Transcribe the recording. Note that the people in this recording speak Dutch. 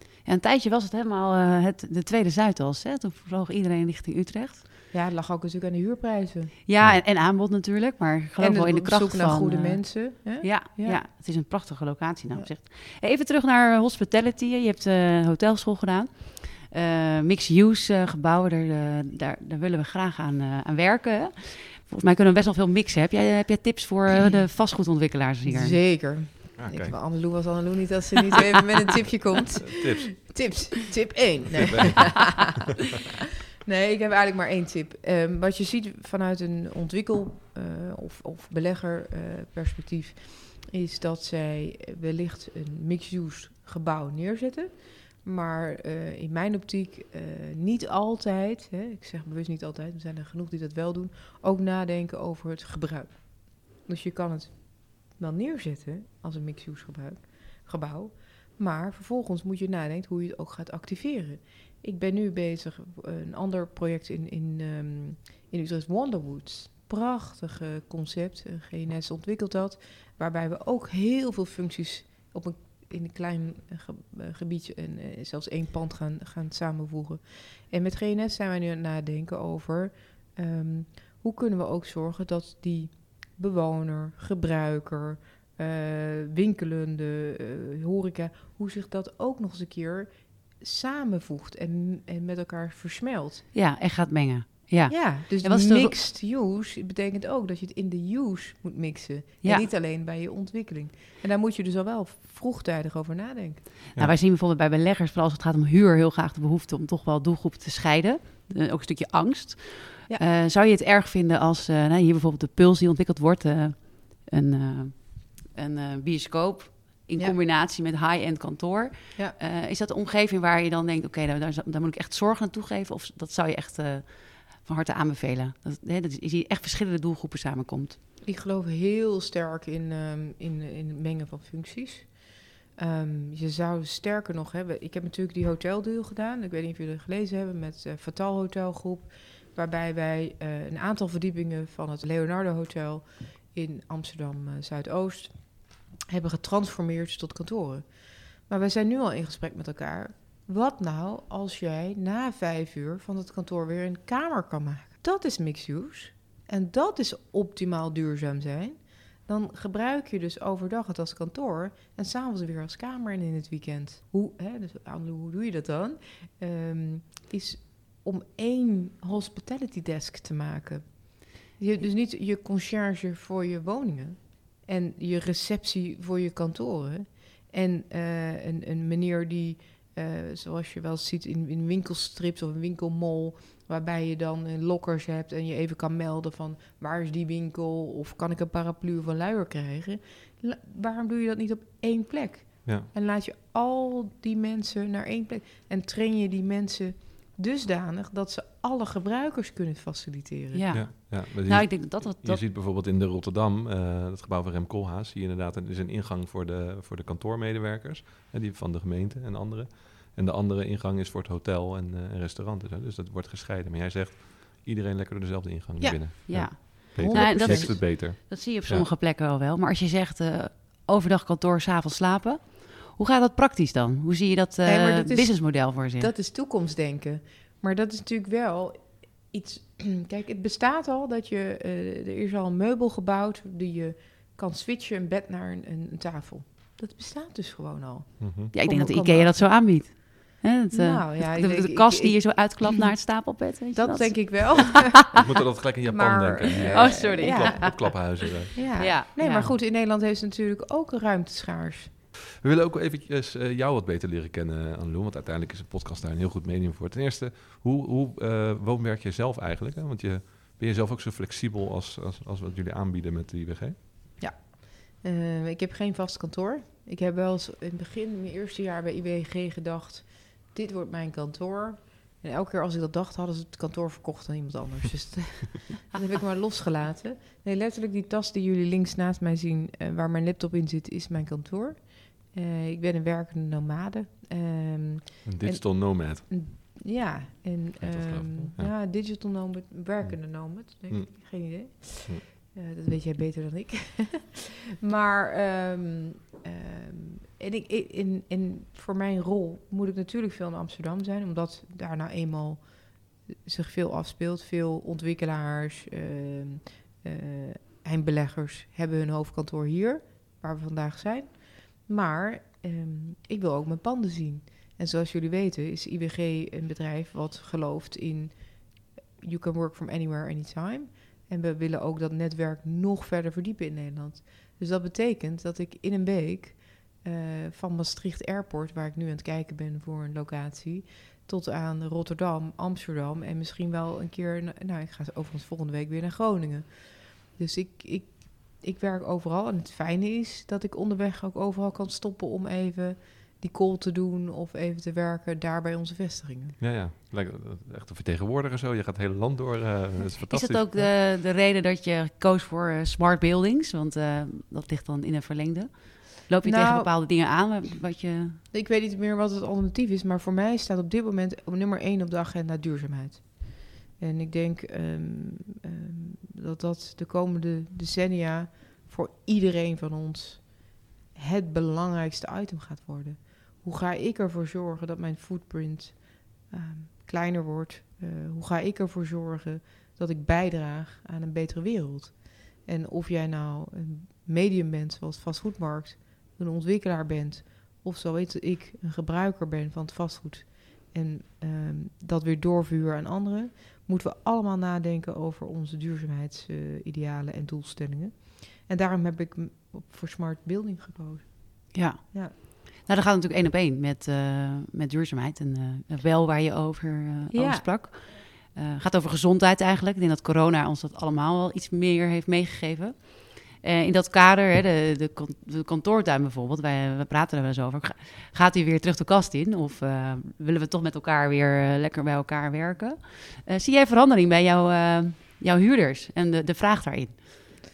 Ja, een tijdje was het helemaal eh, het, de tweede Zuidas. Hè? Toen vloog iedereen richting Utrecht. Ja, het lag ook natuurlijk aan de huurprijzen. Ja, Ja. En, en aanbod natuurlijk. Maar ik geloof en wel in de op kracht zoek naar van... goede eh, mensen. Hè? Ja, ja. Ja. het is een prachtige locatie nou Ja. opzicht. Even terug naar hospitality. Je hebt eh, hotelschool gedaan. Eh mixed-use eh, gebouwen, daar, eh, daar, daar willen we graag aan, eh, aan werken. hè. Volgens mij kunnen we best wel veel mixen. Heb jij, heb jij tips voor de vastgoedontwikkelaars hier? Zeker. Ja, ik Annelou was Annelou niet als ze niet even met een tipje komt. Tips. Tips. Tip 1. Nee. Tip nee, ik heb eigenlijk maar één tip. Ehm, wat je ziet vanuit een ontwikkel- eh, of, of belegger eh, perspectief... is dat zij wellicht een mixed-use gebouw neerzetten... Maar eh, in mijn optiek eh, niet altijd, hè, ik zeg bewust niet altijd, er zijn er genoeg die dat wel doen, ook nadenken over het gebruik. Dus je kan het wel neerzetten als een mixed-use gebouw, maar vervolgens moet je nadenken hoe je het ook gaat activeren. Ik ben nu bezig, eh, een ander project in, in, ehm, in Utrecht, Wonderwoods. Prachtig concept, GNS ontwikkelt dat, waarbij we ook heel veel functies op een in een klein eh, eh, gebiedje en eh, zelfs één pand gaan, gaan samenvoegen. En met GNS zijn wij nu aan het nadenken over ehm, hoe kunnen we ook zorgen dat die bewoner, gebruiker, eh, winkelende, horeca, hoe zich dat ook nog eens een keer samenvoegt en, en met elkaar versmelt. Ja, en gaat mengen. Ja, Ja, dus de ro- mixed use betekent ook dat je het in de use moet mixen. Ja. En niet alleen bij je ontwikkeling. En daar moet je dus al wel vroegtijdig over nadenken. Nou, wij zien bijvoorbeeld bij beleggers, vooral als het gaat om huur, heel graag de behoefte om toch wel doelgroepen te scheiden. Eh, ook een stukje angst. Ja. Eh, zou je het erg vinden als eh, nou, hier bijvoorbeeld de Puls die ontwikkeld wordt, eh, een, eh, een eh, bioscoop in Ja. combinatie met high-end kantoor. Ja. Eh, is dat een omgeving waar je dan denkt, oké, daar, daar, daar moet ik echt zorg aan toegeven? Of dat zou je echt eh, van harte aanbevelen? Dat, hè, dat echt verschillende doelgroepen samenkomt. Ik geloof heel sterk in, ehm, in, in het mengen van functies. Ehm, je zou sterker nog hebben. Ik heb natuurlijk die hoteldeal gedaan. Ik weet niet of jullie het gelezen hebben met eh Fatal Hotelgroep. Waarbij wij eh, een aantal verdiepingen van het Leonardo Hotel in Amsterdam eh, Zuidoost hebben getransformeerd tot kantoren. Maar wij zijn nu al in gesprek met elkaar. Wat nou als jij na vijf uur van het kantoor weer een kamer kan maken? Dat is mixed use. En dat is optimaal duurzaam zijn. Dan gebruik je dus overdag het als kantoor en s'avonds weer als kamer en in het weekend. Hoe, hè, dus, hoe doe je dat dan? Ehm, is om één hospitality desk te maken. Je, dus niet je concierge voor je woningen en je receptie voor je kantoren. En eh, een, een meneer die, eh, zoals je wel ziet in, in winkelstrips of een winkelmol, waarbij je dan een lokkers hebt en je even kan melden van waar is die winkel of kan ik een paraplu of een luier krijgen. La- waarom doe je dat niet op één plek? Ja. En laat je al die mensen naar één plek en train je die mensen dusdanig dat ze alle gebruikers kunnen faciliteren. Ja. Ja, ja. Maar je, Nou, ik denk dat dat... dat, je dat ziet bijvoorbeeld in de Rotterdam, eh, het gebouw van Rem Koolhaas, zie je inderdaad, er is een ingang voor de, voor de kantoormedewerkers, die van de gemeente en andere. En de andere ingang is voor het hotel en, eh, en restaurant. en. Dus dat wordt gescheiden. Maar jij zegt, iedereen lekker door dezelfde ingang naar Ja. binnen. ja. Beter. Nou, dat is- het beter. Dat zie je op Ja. sommige plekken wel wel. Maar als je zegt eh, overdag kantoor, s'avonds slapen. Hoe gaat dat praktisch dan? Hoe zie je dat eh Nee, dat is- businessmodel voor zich? Dat is toekomstdenken. Maar dat is natuurlijk wel iets. Kijk, het bestaat al dat je. eh, er is al een meubel gebouwd die je kan switchen, een bed naar een, een, een tafel. Dat bestaat dus gewoon al. Mhm. ja, ik denk dat de IKEA dat zo aanbiedt. Hè, het, eh, Nou, ja, het- de, kast ik- die je zo uitklapt naar het stapelbed. Weet je Dat denk ik wel. Ik moet er altijd gelijk in Japan Maar, denken. Ja. Oh, sorry. Ja. Opklap- opklaphuizen. ja. Ja, Nee, ja. maar goed, in Nederland heeft ze natuurlijk ook ruimte schaars. We willen ook eventjes eh, jou wat beter leren kennen, Annelou. Want uiteindelijk is een podcast daar een heel goed medium voor. Ten eerste, hoe, hoe eh, woonwerk je zelf eigenlijk? Hè? Want je, ben je zelf ook zo flexibel als, als, als wat jullie aanbieden met de IWG? Eh, ik heb geen vast kantoor. Ik heb wel in het begin, mijn eerste jaar bij IWG, gedacht: dit wordt mijn kantoor. En elke keer als ik dat dacht, hadden ze het kantoor verkocht aan iemand anders. Dus dat, heb ik maar losgelaten. Nee, letterlijk die tas die jullie links naast mij zien, waar mijn laptop in zit, is mijn kantoor. Eh, ik ben een werkende nomade. Ehm, Een digital nomad. ja, en ehm, ja. ja. digital nomad, werkende nomad, denk Hm. ik. Geen idee. Hm. Eh, dat weet jij beter dan ik. maar ehm, en ik, in, in, voor mijn rol moet ik natuurlijk veel in Amsterdam zijn, omdat daar nou eenmaal zich veel afspeelt. Veel ontwikkelaars, eh, eindbeleggers hebben hun hoofdkantoor hier, waar we vandaag zijn. Maar ehm, ik wil ook mijn panden zien. En zoals jullie weten is IWG een bedrijf wat gelooft in you can work from anywhere, anytime. En we willen ook dat netwerk nog verder verdiepen in Nederland. Dus dat betekent dat ik in een week eh, van Maastricht Airport, waar ik nu aan het kijken ben voor een locatie, tot aan Rotterdam, Amsterdam en misschien wel een keer, nou ik ga overigens volgende week weer naar Groningen. Dus ik, ik, ik werk overal en het fijne is dat ik onderweg ook overal kan stoppen om even die call te doen of even te werken daar bij onze vestigingen. Ja, ja. Lijkt eh, echt een vertegenwoordiger zo. Je gaat het hele land door. eh, dat is Is fantastisch. dat ook de, de reden dat je koos voor eh, smart buildings? Want eh, dat ligt dan in een verlengde. Loop je Nou- tegen bepaalde dingen aan? wa- Wat je... Ik weet niet meer wat het alternatief is, maar voor mij staat op dit moment op nummer één op de agenda duurzaamheid. En ik denk ehm, ehm, dat dat de komende decennia voor iedereen van ons het belangrijkste item gaat worden. Hoe ga ik ervoor zorgen dat mijn footprint ehm, kleiner wordt? Eh, hoe ga ik ervoor zorgen dat ik bijdraag aan een betere wereld? En of jij nou een medium bent zoals vastgoedmarkt, een ontwikkelaar bent of zo weet ik een gebruiker ben van het vastgoed en dat weer doorvuur aan anderen, moeten we allemaal nadenken over onze duurzaamheidsidealen en doelstellingen. En daarom heb ik voor smart building gekozen. Ja. Ja. Nou, dat gaat natuurlijk één op één met, eh, met duurzaamheid en eh, wel waar je over, eh Ja. over sprak. Gaat over gezondheid eigenlijk. Ik denk dat corona ons dat allemaal wel iets meer heeft meegegeven. Eh, in dat kader, hè, de, de, kan- de kantoortuin bijvoorbeeld, wij, we praten er wel eens over. Ga- Gaat hij weer terug de kast in? Of eh, willen we toch met elkaar weer eh, lekker bij elkaar werken? Zie jij verandering bij jouw, jouw huurders en de, de vraag daarin?